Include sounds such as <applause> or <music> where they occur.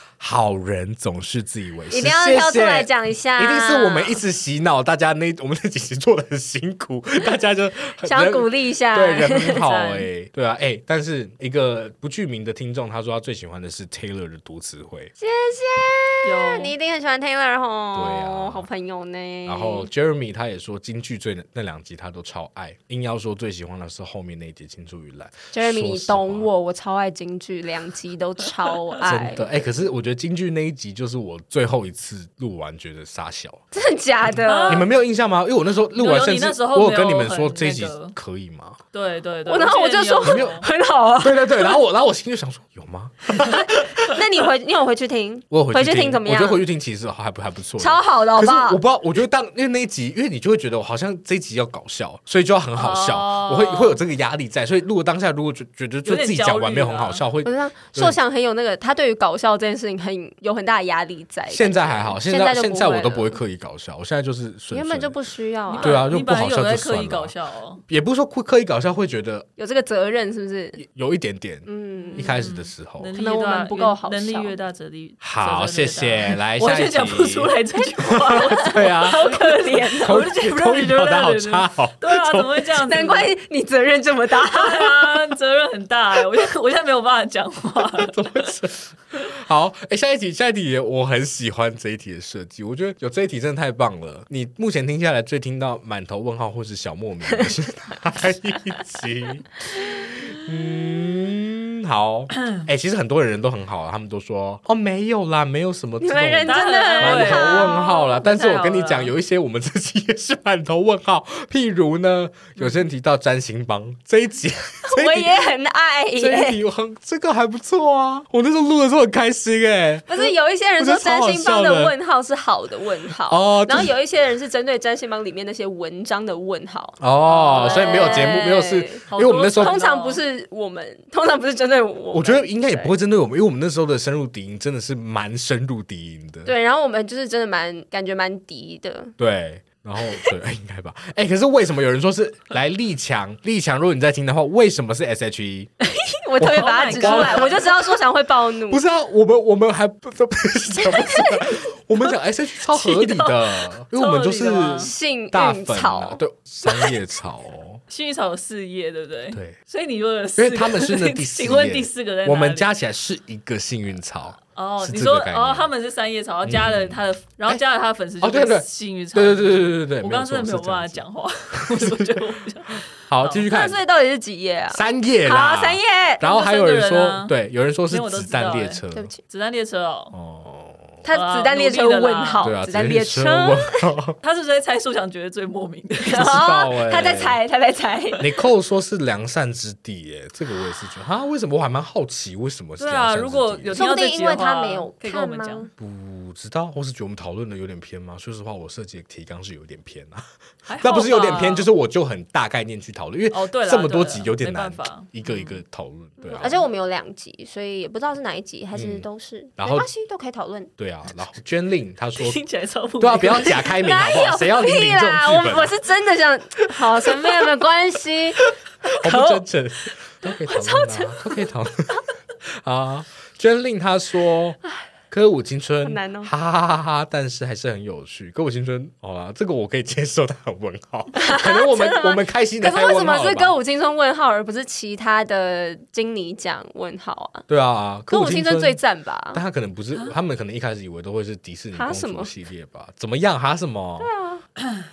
好人总是自以为是，一定要谢谢跳出来讲啊一下一定是我们一直洗脑大家那我们那几集做的很辛 <laughs> 苦，大家就很想要鼓。励一下，呃对，人很好哎、赞 <laughs> 对啊，哎、但是一个不具名的听众，他说他最喜欢的是 Taylor 的读词汇，<laughs> 有你一定很喜欢 Taylor 吼，对啊好朋友呢。然后 Jeremy 他也说京剧最那两集他都超爱，硬要说最喜欢的是后面那一集《青出于蓝》。 Jeremy，说你实话懂我，我超爱京剧，两集都 <laughs> 超爱真，的哎、可是我觉得京剧那一集就是我最后一次录完觉得傻笑，真的假你啊的？们没有印象吗？因为我那时候录完，有有甚你那至时候我有没跟你有们很说这一集那个可以吗？对对对，我然后我记得就你有说朋友很好啊，对对对，然后我然后 <laughs> 我心里就想说有吗？那你回你有回去听？我有回去去听怎么样我觉得回去听其实还不还不错，超。好的，好啊可是不好我不？知道，我觉得当因为那一集，因为你就会觉得我好像这一集要搞笑，所以就要很好笑，哦我会会有这个压力在，所以如果当下如果觉觉得就有点自己焦讲虑完没有很啊好笑，会我知道硕翔很有那个，他对于搞笑这件事情很有很大的压力在。现在还好，现在在就现在我都了不会，刻意搞笑，我现在就是顺顺原本就不需要你啊本，对啊就你不本来好笑有在就刻算意了搞笑哦。也不是说刻刻意搞笑，会觉得有这个责任是不是？有一点点，嗯，一开始的时候。能力可能越我们大不越够好能力笑越大，责力哦好，谢。谢。来，责下一任越大我就集讲不出。来这句话， <laughs> 对啊， <laughs> 好可怜哦，口我就觉语得口语表达好差。哦。 <laughs> <laughs> 对啊，怎么会这样子？难 <laughs> 怪你责任这么大。对啊，责任很大哎，我现在我现在没有办法讲话。怎么会这样好，哎、下一题，下一题也我很喜欢这一题的设计，我觉得有这一题真的太棒了。你目前听下来最听到满头问号或是小莫名的是哪一集？嗯，好，哎、其实很多人都很好啊，他们都说哦没有啦，没有什么这你种们认真的当满然很头对好，问号啦，但是我跟你太好讲，了有一些我们自己也是满头问号， <laughs> 譬如呢，有些人提到占星帮这一 <laughs> 集，这我一集也很爱这一耶。题我很这个还不错啊，我那时候录的时候很开心哎、 <laughs> 不是有一些人说占星帮的问号是好的问号，哦就然是后有一些人是针对占星帮里面那些文章的问号。哦，对所以没有节目，没有是，因好为多我们那时候哦通，常不是我们，通常不是针对我。我觉得应该也不会。会针对我们，因为我们那时候的深入敌营真的是蛮深入敌营的，对，然后我们就是真的蛮感觉蛮敌的，对然后对， <laughs> 应该吧？哎、可是为什么有人说是来立强？立强，如果你在听的话，为什么是 S H E？我特别把它 Oh my 指出来，我就知道说想会暴怒不。是啊，我们我们还不都不是讲不出来，我们讲 S H E 超合理气的，因为我们就是超合理的吗幸大运粉、啊草，，对商业草、哦，薰衣草有四页，对不对？对。所以你说有四因个，为他们是那第四页， <laughs> 请问第四个在哪里我们加起来是一个幸运草。哦，是你这个说概念嗯哦，他们是三叶草，然后加了他的，然后加了他的粉丝，哦对对幸运草，对对对对对对，我刚刚真的没有办法错。讲 <laughs> 话，我觉得我不想是这样好，继续那看所以到底是几页啊？三页啦，好，三页。然后还有人三个人说啊，对，有人说是连我都子知道弹列欸车。对不起，子弹列车哦，哦，他啊子弹列车努力的问啦号对啊，，子弹列车车， <laughs> 我他是不是在猜树想觉得最莫名的？知道欸哦他在猜，他在猜。你扣说是良善之地耶，这个我也是觉得啊，为什么我还蛮好奇，为什么 <laughs> 是对良啊善之地如果有说不定因为听到这集的话他没有可以跟我看们吗？讲不知道，或是觉得我们讨论的有点偏吗？说实话，我设计的提纲是有点偏啊，还好吧那不是有点偏，就是我就很大概念去讨论，因为哦对啦这么多集有点对啦难没办法，一个一个讨论，对啊， <laughs> 嗯而且我们有两集，所以也不知道是哪一集，还是都是，嗯然后没关系，都可以讨论。对啊，然后娟令她 <laughs> 说，听起来超不对啊，不明要假开明好哪不好？有谁要理你屁这种啦？剧本我啊我？是真的想，好，随便没关 <laughs> 系。我不真诚， <laughs> 都可以讨论啊，都可以讨 <laughs> 论啊。娟令她说。歌舞青春，好难哦哈哈哈哈！但是还是很有趣。歌舞青春，好啦，这个我可以接受，它很问 <laughs> 号。可能我们我们开心的可太是为什问么号了是吧歌？舞青春问号，而不是其他的金尼奖问号 <laughs> 啊？对啊，歌舞青青春最赞吧但？他可能不是，他们可能一开始以为都会是迪士尼啊哈公什主么系列吧？怎么样？哈什么？对啊，